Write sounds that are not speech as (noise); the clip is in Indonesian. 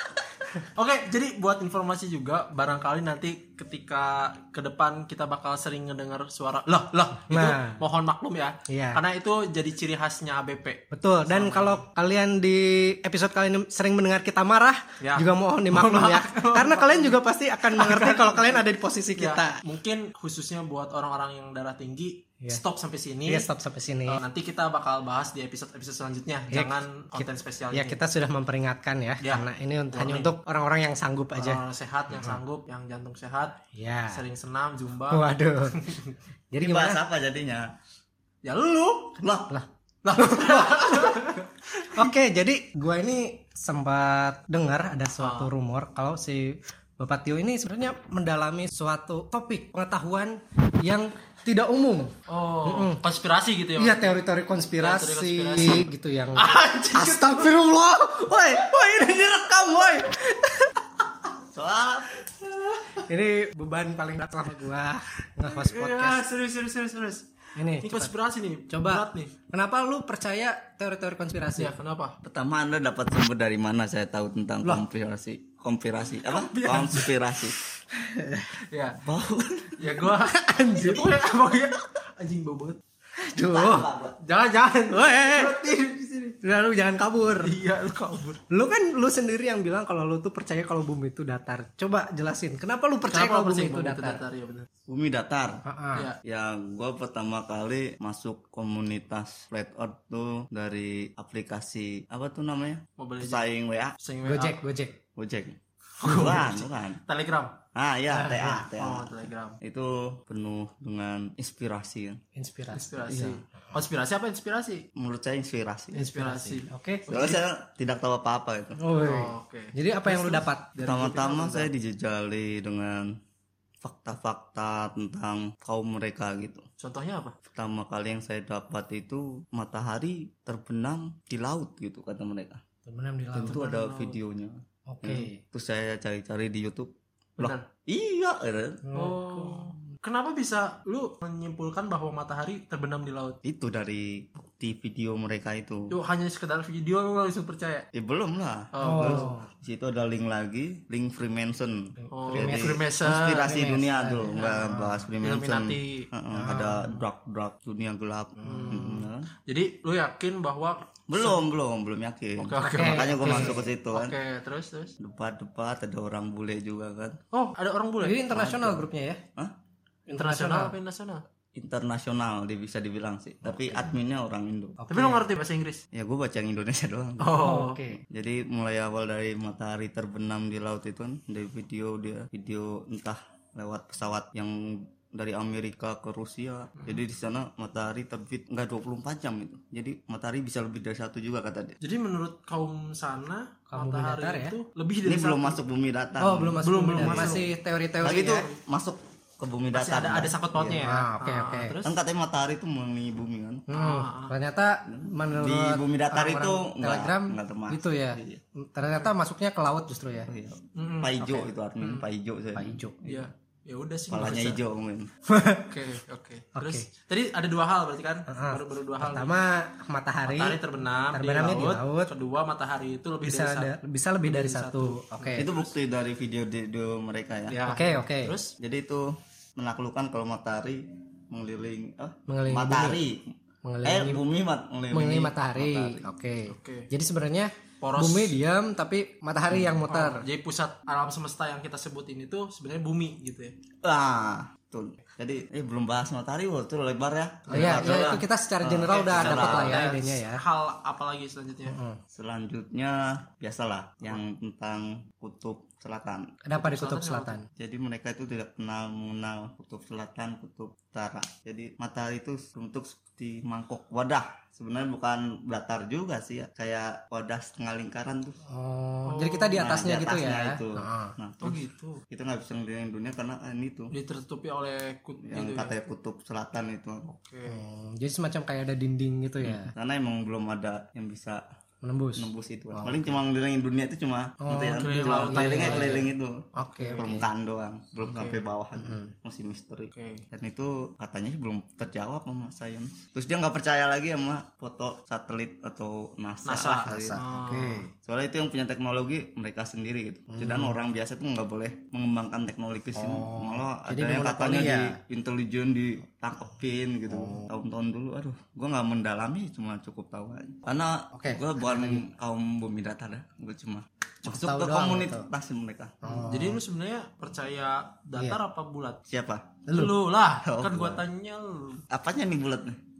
Oke, jadi buat informasi juga, barangkali nanti ketika ke depan kita bakal sering ngedengar suara loh loh itu Nah. mohon maklum ya, Iya. karena itu jadi ciri khasnya ABP. Betul. Dan kalau kalian di episode kali ini sering mendengar kita marah, Ya. juga mohon dimaklum ya. Karena kalian juga pasti akan mengerti kalau kalian ada di posisi Ya, kita. mungkin khususnya buat orang-orang yang darah tinggi, stop sampai sini. Iya, stop sampai sini. Eh, nanti kita bakal bahas di episode-episode selanjutnya. Jangan konten spesial Ya, Iya, ini. kita sudah memperingatkan ya. Oh. Ya. Karena ini untuk- hanya untuk orang-orang yang sanggup aja. Iya. Orang sehat yang sanggup, yang jantung sehat, Ya. sering senam, zumba. Waduh. Jadi dibahas gimana? apa jadinya? Ya lu. Lah, (laughs) Oke, jadi gua ini sempat dengar ada Oh. suatu rumor kalau si Bapak Tio ini sebenarnya mendalami suatu topik pengetahuan yang tidak umum. Oh, konspirasi gitu ya. Mas? (laughs) Iya teori-teori konspirasi, Teori-teori konspirasi. Ah. gitu yang Anjing. Astagfirullah. Woi, woi ini direkam, woi. soal Ini beban paling berat sama gua nge-host Ya, podcast. serius, serius, serius, serius. Ini Ini konspirasi nih. coba. Berat nih. Kenapa lu percaya teori-teori konspirasi? Ya, kenapa? pertama Anda dapat sumber dari mana saya tahu tentang konspirasi? Konspirasi apa? Konspirasi. Ya. Bau. Ya gua (laughs) anjing. Ya, pokoknya, anjing bau banget. Duh. Jangan, jangan. Woi. Berhenti di sini. Oh, iya, Udah, lu jangan kabur. Iya, lu kabur. Lu kan lu sendiri yang bilang kalau lu tuh percaya kalau bumi itu datar. Coba jelasin, kenapa lu percaya Kenapa kalau bumi, itu datar? datar ya benar. Bumi datar. Ah, ah. Iya. Ya, gue pertama kali masuk komunitas Flat Earth tuh dari aplikasi apa tuh namanya? Mobile Legends. Oh, Pesaing WA, Sing Gojek, Gojek. Gojek. Bukan, bukan. Telegram. Ah ya, Iya. TA, TA. Oh, Telegram. Itu penuh dengan inspirasi. Inspirasi. Inspirasi. Konspirasi apa inspirasi? Menurut saya inspirasi. Inspirasi. Oke. Soalnya saya tidak tahu apa-apa itu. Oh, woi. Oh, Oke. Jadi apa yang lu dapat? Pertama-tama saya dijejali dengan fakta-fakta tentang kaum mereka gitu. Contohnya apa? Pertama kali yang saya dapat itu matahari terbenam di laut gitu kata mereka. Temennya di laut. Tentu ada videonya. Oke. Hmm. Terus saya cari-cari di YouTube. Benar. Iya, eh, Oh. Kenapa bisa lu menyimpulkan bahwa matahari terbenam di laut? itu dari bukti video mereka itu. Itu hanya sekedar video lu langsung percaya. Ya belum lah. Oh. Terus di situ ada link lagi, link Freemason. Oh, Jadi, Freemason. Ya. Konspirasi dunia tuh, nggak bahas Freemason. Illuminati. Ah. Heeh, Ada dark-dark dunia gelap. Hmm. Mm, ya. Jadi lu yakin bahwa Belum, belum, belum yakin. Oke, oke. Makanya gue masuk ke situ Oke, kan. terus terus. Debat-debat ada orang bule juga kan. Oh, ada orang bule. Jadi internasional grupnya ya? Hah? Internasional apa internasional? Internasional dia bisa dibilang sih. Tapi adminnya orang Indo. Tapi lu ngerti bahasa Inggris? Ya gue baca yang Indonesia (laughs) doang. Oh, Oke. Jadi mulai awal dari matahari terbenam di laut itu kan dari video dia video entah lewat pesawat yang dari Amerika ke Rusia. Jadi di sana matahari terbit nggak 24 jam itu. Jadi matahari bisa lebih dari satu juga kata dia. Jadi menurut kaum sana Kaum bumi datar matahari ya? itu lebih dari Ini belum satu. masuk bumi datar. Oh, belum masuk. Belum, bumi belum datar. masuk. Masih teori-teori Lagi ya. itu masuk ke bumi Masih datar. ada ada sangkut pautnya ya. Ah, oke, oke. Terus Kan katanya matahari itu murni bumi kan. Hmm, ternyata menurut Di bumi datar orang-orang itu nggak- telegram nggak termasuk. itu ya. Ternyata masuknya ke laut justru ya. Iya. Mm, Pak hijau itu artinya Pak hijau saya. Pak Ijo. ya ya udah sih. Kepalanya nggak usah. hijau mungkin. Oke oke. Terus tadi ada dua hal berarti kan? Baru baru dua hal. Ah, Pertama matahari, Matahari terbenam, terbenamnya di, di laut. laut. Kedua matahari itu lebih bisa dari satu. ada- bisa lebih dari satu. Oke. Itu bukti dari video-video mereka ya. Ya. Oke, oke. Terus Jadi itu menaklukkan kalau matahari mengeliling eh Mengelilingi matahari. Mengelilingi- eh bumi mat mengelilingi. Mengelilingi matahari. Oke. Oke. Jadi sebenarnya Poros. bumi diam tapi matahari yang muter. jadi pusat alam semesta yang kita sebutin itu sebenarnya bumi gitu ya. Ah, betul. Jadi eh belum bahas matahari wah itu lebar ya. Iya, ya, itu kita secara general udah secara- dapat lah ya Dan idenya ya. Hal apa lagi selanjutnya? Selanjutnya biasalah yang tentang kutub selatan. Kenapa di kutub selatan? Jadi mereka itu tidak kenal mengenal kutub selatan, kutub utara. Jadi matahari itu bentuk seperti mangkok wadah. Sebenarnya bukan datar juga sih ya, kayak wadah setengah lingkaran tuh. Oh, jadi kita di Nah, atasnya, di gitu ya. atasnya itu. Heeh. Nah, Oh terus gitu. kita nggak bisa ngeliatin dunia karena ah, ini tuh Ditertupi oleh kut yang gitu ya. katanya kutub selatan itu. Oke. Hmm, jadi semacam kayak ada dinding gitu ya, Karena emang belum ada yang bisa menembus. Oke, nembus itu. Paling cuma ngelilingin dunia itu cuma gitu Oh, ya, keliling cuma laut, kelilingnya iya, iya. keliling itu. oke. Permukaan doang, belum sampai bawah masih misteri. Oke. dan itu katanya sih belum terjawab sama Mas Sayun terus dia nggak percaya lagi sama foto satelit atau NASA, NASA. lah kali ya. soalnya itu yang punya teknologi mereka sendiri gitu Hmm. sedangkan orang biasa tuh nggak boleh mengembangkan teknologi ke sini malah Oh. Jadi ada yang monopoli katanya ya? Oh. di intelijen ditangkepin gitu tahun-tahun dulu aduh gue nggak mendalami cuma cukup tahu aja karena Oke. gue bukan kaum bumi datar ya gue cuma masuk tahu ke doang komunitas mereka Oh. Jadi lu sebenarnya percaya datar Iya. apa bulat? siapa Lu, (laughs) lah, Oh, kan gua gua. tanya lu apanya nih bulat nih